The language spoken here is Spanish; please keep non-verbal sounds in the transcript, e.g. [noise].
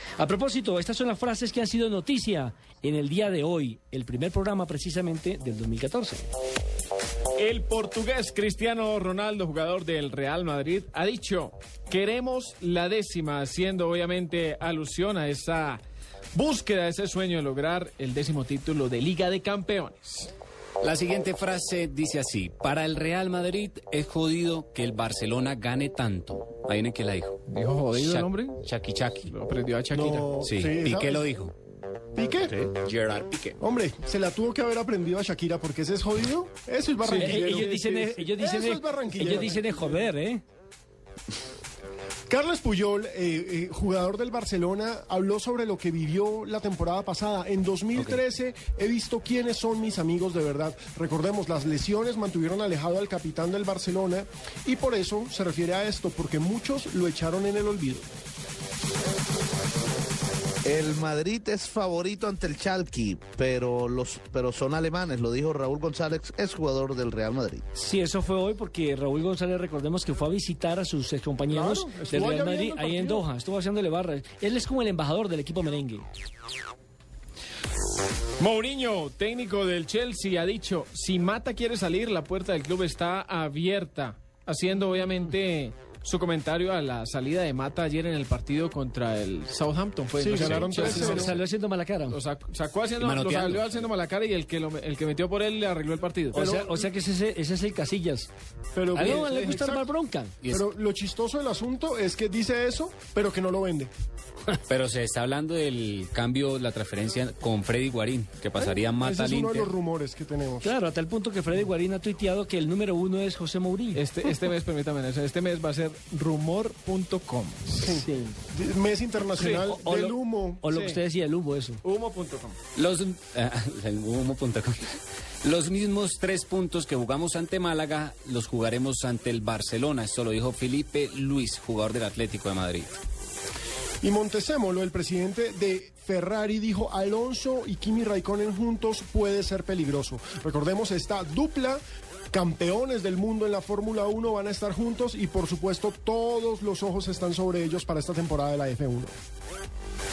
A propósito, estas son las frases que han sido noticia en el día de hoy, el primer programa precisamente del 2014. El portugués Cristiano Ronaldo, jugador del Real Madrid, ha dicho, queremos la décima, haciendo obviamente alusión a esa búsqueda, a ese sueño de lograr el décimo título de Liga de Campeones. La siguiente frase dice así, para el Real Madrid es jodido que el Barcelona gane tanto. Ahí en que la dijo. ¿Dijo jodido el hombre? Chaki Chaki. Lo aprendió a Shakira. Sí, sí, Piqué ¿sabes? lo dijo. ¿Piqué? Gerard Piqué. Hombre, se la tuvo que haber aprendido a Shakira porque ese es jodido. Eso es Eh, barranquillero. ellos dicen, eh, ellos dicen, Eso eh, es barranquillero. ellos dicen eh, joder, ¿eh? Carles Puyol, eh, eh, jugador del Barcelona, habló sobre lo que vivió la temporada pasada. En 2013 he visto quiénes son mis amigos de verdad. Recordemos, las lesiones mantuvieron alejado al capitán del Barcelona y por eso se refiere a esto, porque muchos lo echaron en el olvido. El Madrid es favorito ante el Chalqui, pero los pero son alemanes, lo dijo Raúl González, es jugador del Real Madrid. Sí, eso fue hoy porque Raúl González, recordemos que fue a visitar a sus compañeros Claro, del estuvo Real allá Madrid viendo el ahí en partido. Doha, estuvo haciéndole barra. Él es como el embajador del equipo merengue. Mourinho, técnico del Chelsea, ha dicho, si Mata quiere salir, la puerta del club está abierta, haciendo obviamente su comentario a la salida de Mata ayer en el partido contra el Southampton. Fue, Sí, ¿no? ganaron Chelsea, 3-0. Chelsea, Salió haciendo mala cara. Lo sacó, sacó haciendo, Y lo manoteando. salió haciendo mala cara y el que, lo- el que metió por él le arregló el partido. O sea, o sea que ese, ese- ese es el Casillas. Pero, A León Ah, le gusta Exacto. armar bronca. Y es- Pero lo chistoso del asunto es que dice eso, pero que no lo vende. pero se está hablando del cambio, la transferencia con Freddy Guarín, que pasaría Eh, Ese Mata es al uno de Inter. los rumores que tenemos. Claro, a tal punto que Freddy Guarín ha tuiteado que el número uno es José Mourinho. Este, este mes, permítame, o sea, este mes va a ser rumor.com. Sí. Mes internacional O- o del lo- humo. O lo que Sí. usted decía, el humo, eso. Humo.com. Los, ah, [laughs] el humo.com. los mismos tres puntos que jugamos ante Málaga los jugaremos ante el Barcelona. Esto lo dijo Felipe Luis, jugador del Atlético de Madrid. Y Montecémolo, el presidente de Ferrari, dijo, Alonso y Kimi Raikkonen juntos puede ser peligroso. Recordemos esta dupla. Campeones del mundo en la Fórmula 1 van a estar juntos y por supuesto todos los ojos están sobre ellos para esta temporada de la F1.